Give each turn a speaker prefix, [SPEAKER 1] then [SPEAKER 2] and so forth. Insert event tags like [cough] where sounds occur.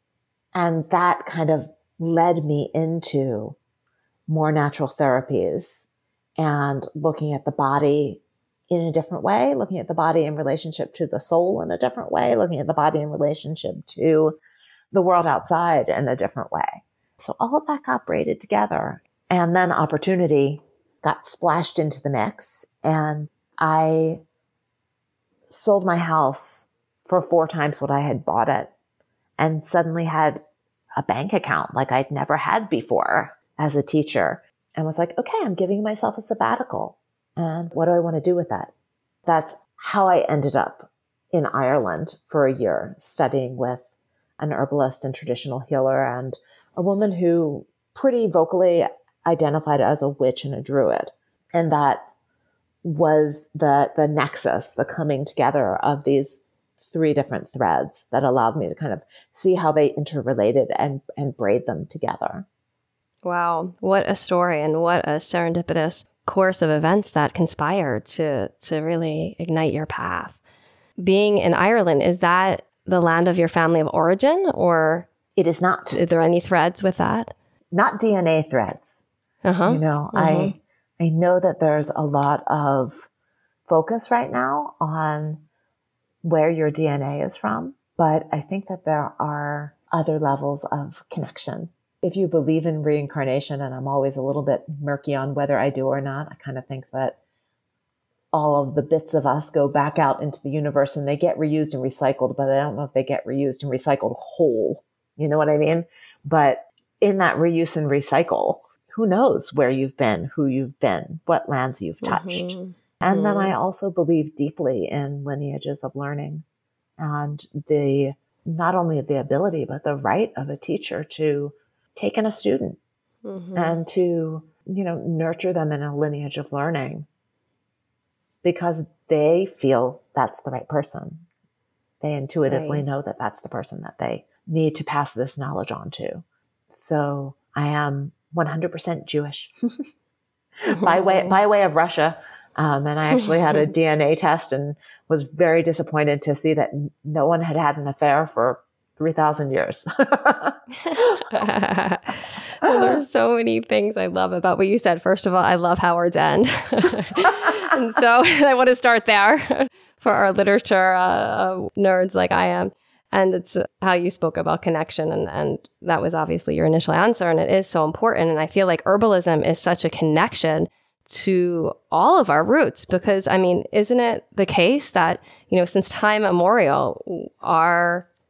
[SPEAKER 1] And that kind of led me into more natural therapies and looking at the body in a different way, looking at the body in relationship to the soul in a different way, looking at the body in relationship to the world outside in a different way. So all of that got braided together. And then opportunity got splashed into the mix. And I sold my house for four times what I had bought it and suddenly had a bank account like I'd never had before as a teacher and was like, okay, I'm giving myself a sabbatical. And what do I want to do with that? That's how I ended up in Ireland for a year studying with an herbalist and traditional healer and a woman who pretty vocally identified as a witch and a druid. And that was the, the nexus, the coming together of these three different threads that allowed me to kind of see how they interrelated and, and braid them together.
[SPEAKER 2] Wow, what a story and what a serendipitous course of events that conspired to to really ignite your path. Being in Ireland, is that the land of your family of origin or
[SPEAKER 1] it is not.
[SPEAKER 2] Are there any threads with that?
[SPEAKER 1] Not DNA threads. Uh-huh. You know, I mm-hmm. I know that there's a lot of focus right now on where your DNA is from, but I think that there are other levels of connection if you believe in reincarnation, and I'm always a little bit murky on whether I do or not, I kind of think that all of the bits of us go back out into the universe and they get reused and recycled, but I don't know if they get reused and recycled whole. You know what I mean? But in that reuse and recycle, who knows where you've been, who you've been, what lands you've touched. Mm-hmm. And mm-hmm. then I also believe deeply in lineages of learning and the not only the ability, but the right of a teacher to take in a student mm-hmm. and to, you know, nurture them in a lineage of learning because they feel that's the right person. They intuitively right. know that that's the person that they need to pass this knowledge on to. So I am 100% Jewish [laughs] by way, [laughs] by way of Russia. Um, and I [laughs] actually had a DNA test and was very disappointed to see that no one had had an affair for 3,000 years. [laughs] [laughs]
[SPEAKER 2] well, there's so many things I love about what you said. First of all, I love Howards End. and so I want to start there for our literature uh, nerds like I am. And it's how you spoke about connection. And, and that was obviously your initial answer. And it is so important. And I feel like herbalism is such a connection to all of our roots because, I mean, isn't it the case that, you know, since time immemorial, our